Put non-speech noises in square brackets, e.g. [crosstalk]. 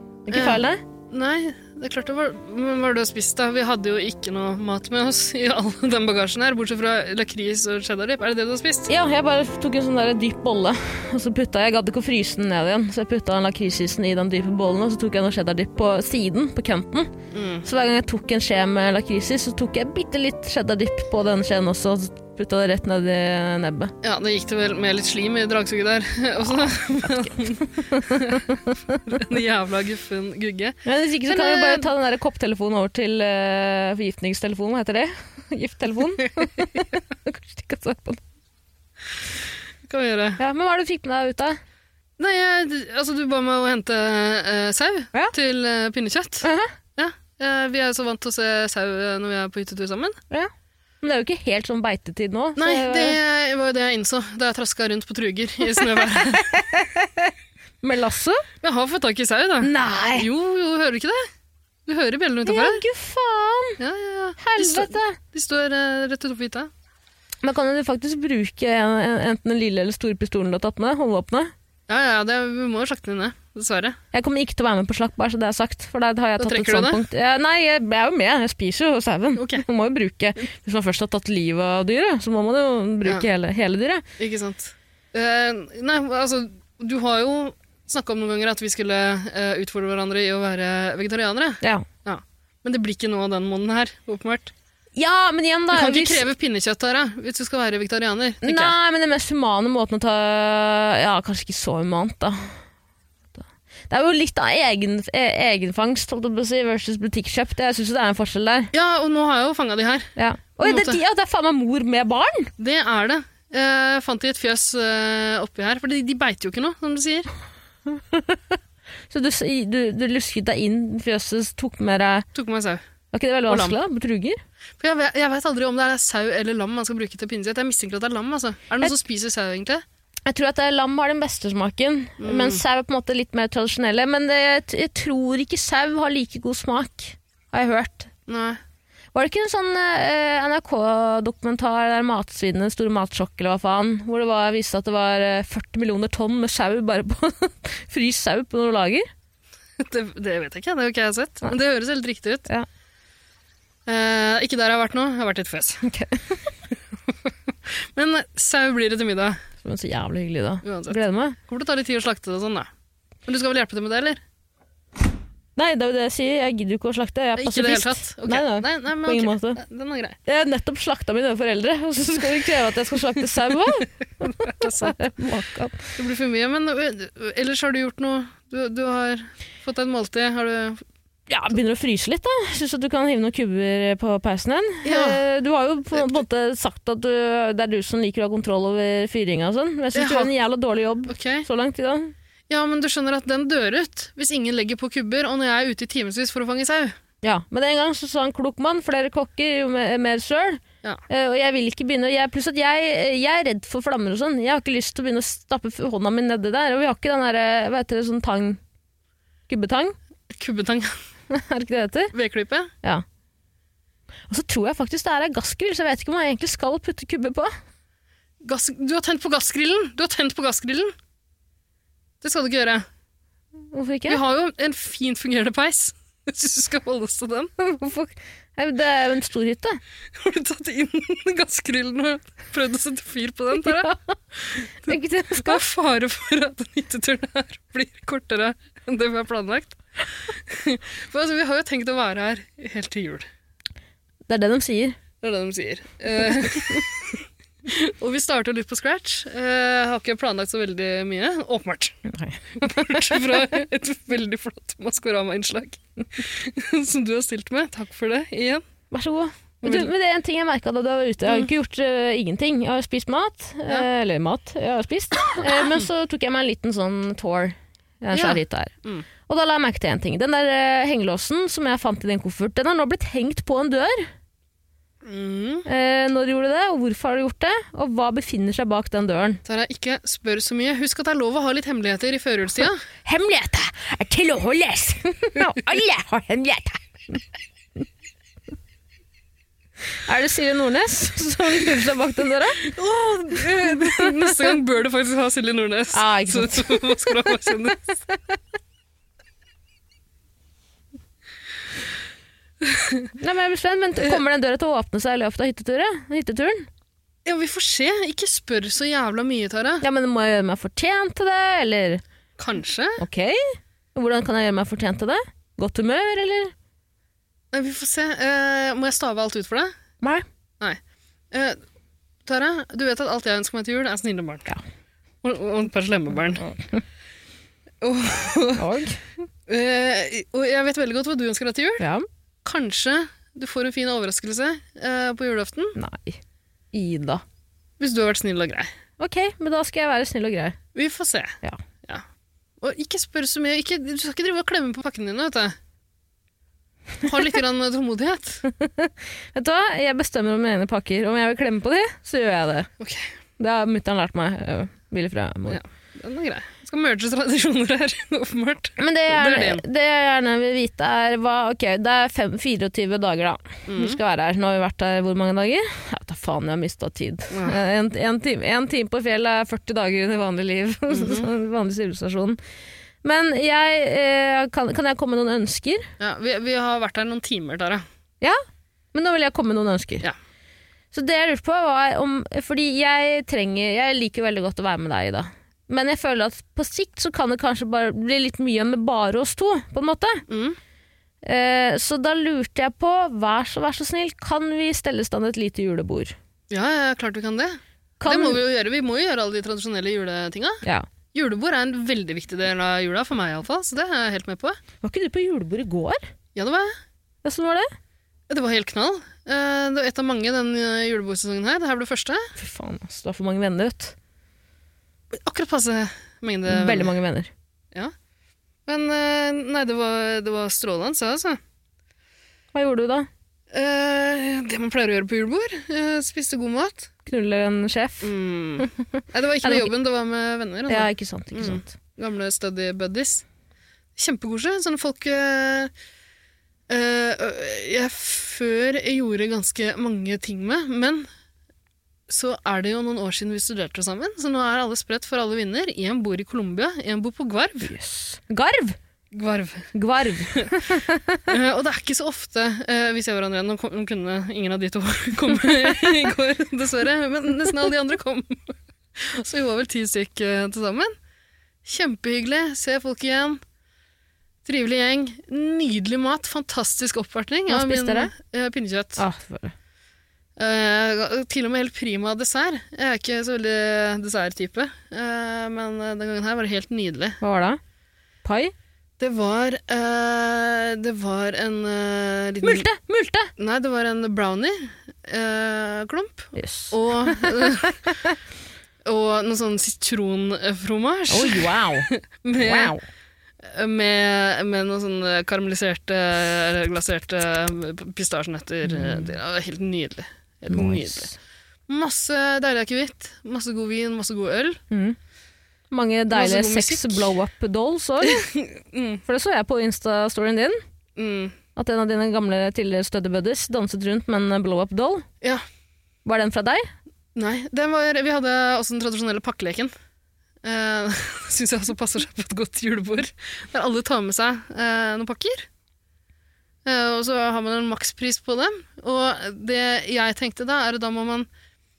Det er ikke Ja. feil, det. Nei, det er klart det var Men hva har du spist, da? Vi hadde jo ikke noe mat med oss i all den bagasjen her, bortsett fra lakris og cheddardip. Er det det du har spist? Ja, jeg bare tok en sånn der dyp bolle, og så putta jeg, jeg gadd ikke å fryse den ned igjen, så jeg putta den lakrisisen i den dype bollen, og så tok jeg noe cheddardipp på siden, på kanten. Mm. Så hver gang jeg tok en skje med lakrisis, så tok jeg bitte litt cheddardipp på den skjeen også, og så putta det rett ned i nebbet. Ja, det gikk det vel med litt slim i dragsuget der [laughs] også. Men [laughs] For en jævla guffen gugge. Men hvis ikke så Men, kan vi eh, bare ta den der kopptelefonen over til eh, forgiftningstelefonen, hva heter det? [laughs] [laughs] Gifttelefonen? [laughs] Kanskje de ikke har svar på det. Det kan vi gjøre. Ja, men hva er det du fikk med deg ut av? Nei, jeg, altså du ba meg å hente eh, sau Ja. til eh, pinnekjøtt. Mhm. Ja, eh, vi er så vant til å se sau eh, når vi er på hyttetur sammen. Ja. Men det er jo ikke helt sånn beitetid nå. så- Nei, det var jo det jeg innså da jeg traska rundt på truger i [laughs] snøværet. Med lasso? Men jeg har fått tak i sau, da. Nei! Jo, jo, hører du ikke det? Du hører bjellene utafor Ja, her. gud faen! Ja, ja, ja. De, står- Helvete! de står eh, rett utenfor hytta. Man kan jo faktisk bruke en, en, enten den lille eller store pistolen du har tatt med, holdevåpenet. Ja, ja, ja, det, vi må jo slakte den ned, dessverre. Jeg kommer ikke til å være med på slakk, bare så det er sagt. For der har jeg Da tatt et trekker du det? standpunkt. Ja, nei, jeg jeg er jo med. Jeg spiser jo sauen. Ok. Man må jo bruke Hvis man først har tatt livet av dyret, så må man jo bruke Ja. hele, hele dyret. Ikke sant. Eh, nei, altså, du har jo snakka om noen ganger at vi skulle eh, utfordre hverandre i å være vegetarianere. Ja. Ja. Men det blir ikke nå den måneden her, åpenbart. ja, men igjen, Du da. kan ikke hvis- kreve pinnekjøtt her, da, hvis du skal være vegetarianer. tenker jeg. Nei, men den mest humane måten å ta Ja, kanskje ikke så humant, da. Det er jo litt av egen, e- egenfangst holdt jeg på å si, versus butikkjøpt. Jeg syns det er en forskjell der. Ja, og nå har jeg jo fanga de her. Ja. Oi, det, måte. er de- ja, det er faen meg mor med barn! Det er det. Eh, Jeg fant de et fjøs eh, oppi her, for de, de beiter jo ikke nå, som du sier. Så du, du, du lusket deg inn i fjøset, tok med deg Tok med meg sau. Var ikke det veldig Og lam. vanskelig? da? Betruger? For jeg, vet- jeg veit aldri om det er sau eller lam man skal bruke til pinnekjøtt. Jeg mistenker at det er lam. altså. Er det noen Jeg- som spiser sau, egentlig? Jeg tror at det er lam har den beste smaken, Mm. mens sau er på en måte litt mer tradisjonelle. Men det, jeg t- jeg tror ikke sau har like god smak, har jeg hørt. Nei. Var det ikke en sånn NRK-dokumentar der matsvinnet, store matsjokk eller hva faen, hvor det var, viste at det var eh, 40 millioner tonn med sau bare på [laughs] Frys sau på noe lager? [laughs] Det, det vet jeg ikke. Det har ikke jeg sett. Men det høres helt riktig ut. Ja. Eh, ikke der jeg har vært nå. Jeg har vært i et fjøs. Ok. [laughs] Men sau blir det til middag. Men så jævlig hyggelig, da. Uansett. Gleder meg. Kommer til å ta litt tid å slakte det og sånn, da. Men du skal vel hjelpe til med det, eller? Nei, det er jo det jeg sier. Jeg gidder jo ikke å slakte. Jeg er Ikke i det hele tatt? pasifist. Ok. Nei, nei. Nei, nei, men På ingen ok. måte. Ja, Den er grei. Jeg har nettopp slakta mine foreldre, og så skal du kreve at jeg skal slakte sau [laughs] òg? [laughs] Makan. Det blir for mye, men ø, ellers har du gjort noe. Du, du har fått deg et måltid. Har du Ja, begynner å fryse litt, da. Syns at du kan hive noen kubber på pausen din. Ja. Eh, Du har jo på en måte sagt at du, det er du som liker å ha kontroll over fyringa og sånn, men jeg Jeg syns du har- gjør en jævla dårlig jobb Ok. så langt i dag. Ja, men du skjønner at den dør ut hvis ingen legger på kubber, og når jeg er ute i timevis for å fange sau. Ja, men en gang så sa en klok mann, flere kokker, jo mer, mer søl. Ja. Eh, og jeg vil ikke begynne jeg, Pluss at jeg, jeg er redd for flammer og sånn. Jeg har ikke lyst til å begynne å stappe hånda mi nedi der. Og vi har ikke den derre, hva heter det, sånn tang Gubbetang, Kubbetang, [laughs] [laughs] er det ikke det det heter? vedklype. Ja. Og så tror jeg faktisk det her er gassgrill, så jeg vet ikke om jeg egentlig skal putte kubbe på. Gass, du har tent på gassgrillen! Du har tent på gassgrillen! Det skal du ikke gjøre. Hvorfor ikke? Vi har jo en fint fungerende peis. [laughs] Jeg syns du skal holde oss til den. [laughs] Hvorfor? Nei, men Det er jo en stor [laughs] hytte. Har du tatt inn [laughs] gassgrillen og prøvd å sette fyr på den? Tara? Det er ikke det jeg Det skal. er fare for at den hytteturen her blir kortere enn det vi har planlagt. [laughs] For altså, vi har jo tenkt å være her helt til jul. Det er det de sier. Det er det de sier. Eh, [laughs] og vi starter litt på scratch. Eh, har ikke planlagt så veldig mye, åpenbart. Nei. Bortsett fra et veldig flott Maskorama-innslag [laughs] som du har stilt med. Takk for det igjen. Vær så god. Men, du, men det er en ting jeg merka da du var ute. Jeg har jo ikke gjort eh, ingenting. Jeg har spist mat. eh, eller mat. Jeg har [laughs] spist. Eh, men så tok jeg meg en liten sånn tour. Jeg Ja. ja. Mm. her. Og da la jeg merke til en ting. Den der eh, hengelåsen som jeg fant i den koffert, den har nå blitt hengt på en dør. Eh, når gjorde du det, og hvorfor har du gjort det, og hva befinner seg bak den døren? Tara, ikke spør så mye. Husk at det er lov å ha litt hemmeligheter i [laughs] førjulstida. Hemmeligheter er til å [laughs] holdes! Og alle har hemmeligheter! Er det Silje Nordnes som lurer seg bak den døra? Neste gang bør du faktisk ha Silje Nordnes. Ja, ikke sant. Så, [laughs] så skal du ha kjendis. Nei, men jeg blir spent, men t- Kommer den døra til å åpne seg i løpet av hytteturen? hytteturen? Ja, vi får se. Ikke spør så jævla mye, Tara. Ja, men Må jeg gjøre meg fortjent til det, eller Kanskje. ok? Hvordan kan jeg gjøre meg fortjent til det? Godt humør, eller? Nei, vi får se. Eh, må jeg stave alt ut for deg? Nei. Nei. Eh, Tara, du vet at alt jeg ønsker meg til jul, er snille barn. Ja. Og, og et par slemme barn. Og? Eh, og jeg vet veldig godt hva du ønsker deg til jul. Ja. Kanskje du får en fin overraskelse eh, på julaften Nei. Ida. hvis du har vært snill og grei. Ok, men da skal jeg være snill og grei. Vi får se. Ja. Og ikke spør så mye. Ikke, du skal ikke drive og klemme på pakkene dine. vet du. Ha litt grann tålmodighet. Vet du hva? Jeg bestemmer om mine egne pakker. Om jeg vil klemme på de, så gjør jeg det. Ok, Det har mutter'n lært meg. øh, Ville fra mor. Ja. Den er grei. Skal merge tradisjoner her, [laughs] åpenbart. Men det jeg, Det er gjerne, det jeg gjerne vil vite, er hva Ok, det er fem, 24 dager, da. Mhm. Vi skal være her. Nå har vi vært her hvor mange dager? Jeg vet da faen, jeg har mista tid. Eh, [laughs] En, en, time, en time på fjellet er 40 dager under vanlig liv. [laughs] Mhm. Sånn vanlig sivilisasjon. Men jeg eh, kan, kan jeg komme med noen ønsker? Ja, vi, vi har vært her noen timer, Tara. Ja, men nå vil jeg komme med noen ønsker. Ja. Så det jeg lurte på var om Fordi jeg trenger Jeg liker jo veldig godt å være med deg, Ida. Men jeg føler at på sikt så kan det kanskje bare bli litt mye med bare oss to, på en måte. Mm. Eh, så da lurte jeg på, vær så, vær så snill, kan vi stelle i stand et lite julebord? Ja, ja, klart vi kan det. Kan, Det må vi jo gjøre. Vi må jo gjøre alle de tradisjonelle juletinga. Ja. Julebord er en veldig viktig del av jula, for meg iallfall, så det er jeg helt med på. Var ikke du på julebord i går? Ja, det var jeg. Hvordan var det? Det var helt knall. Eh, Det var et av mange den eh, julebordsesongen her. Det her ble første. Fy faen, ass, du har for mange venner, vet du. Akkurat passe mengde. Veldig mange venner. Men eh, nei, det var, det var strålende, så altså. Hva gjorde du da? Eh, det man pleier å gjøre på julebord. eh, spiste god mat. Knulle en sjef? Mm. Nei, det var ikke med Nei, det var jobben, det var med venner. Altså. Ja, ikke sant, ikke sant. Gamle study buddies. Kjempekoselig. Sånne folk eh, eh, jeg før gjorde ganske mange ting med, men så er det jo noen år siden vi studerte sammen, så nå er alle spredt for alle vinder. Én bor i Colombia, én bor på Gvarv. Yes. Garv! Gvarv. Gvarv. Eh, og det er ikke så ofte eh, vi ser hverandre igjen. Nå kom- Nå kunne ingen av de to [laughs] komme i går, dessverre. Men nesten alle de andre kom. Så vi var vel ti stykk eh, til sammen. Kjempehyggelig. Se folk igjen. Trivelig gjeng. Nydelig mat. Fantastisk oppvartning. Hva av min- spiste dere? eh, Pinnekjøtt. Ah, for- Eh, til og med helt prima dessert. Jeg er ikke så veldig desserttype, eh, men eh, den gangen her var det helt nydelig. hva var det? Pai? Det var, eh, det var en eh, liten Multe! Multe! Nei, det var en brownie-klump. Yes. [laughs] og, og noe sånn sitronfromasj Oi, Oh, [laughs] wow. med, wow. med, med noen sånne karamelliserte, eller glaserte eh, pistasjenøtter. eh, Det var helt nydelig. Helt nydelig. Mm. Nice. Masse deilig akevitt, masse god vin, masse god øl. Mange deilige god sex musikk. blow-up dolls òg. [laughs] For det så jeg på Insta-storyen din. Mm. At en av dine gamle tidligere study buddies danset rundt med en blow-up doll. Ja. Var den fra deg? Nei, den var, vi hadde også den tradisjonelle pakkeleken. Uh, [laughs] Syns jeg også passer seg på et godt julebord. Der alle tar med seg eh, noen pakker. Eh, og så har man en makspris på dem. Og det jeg tenkte da, er at da må man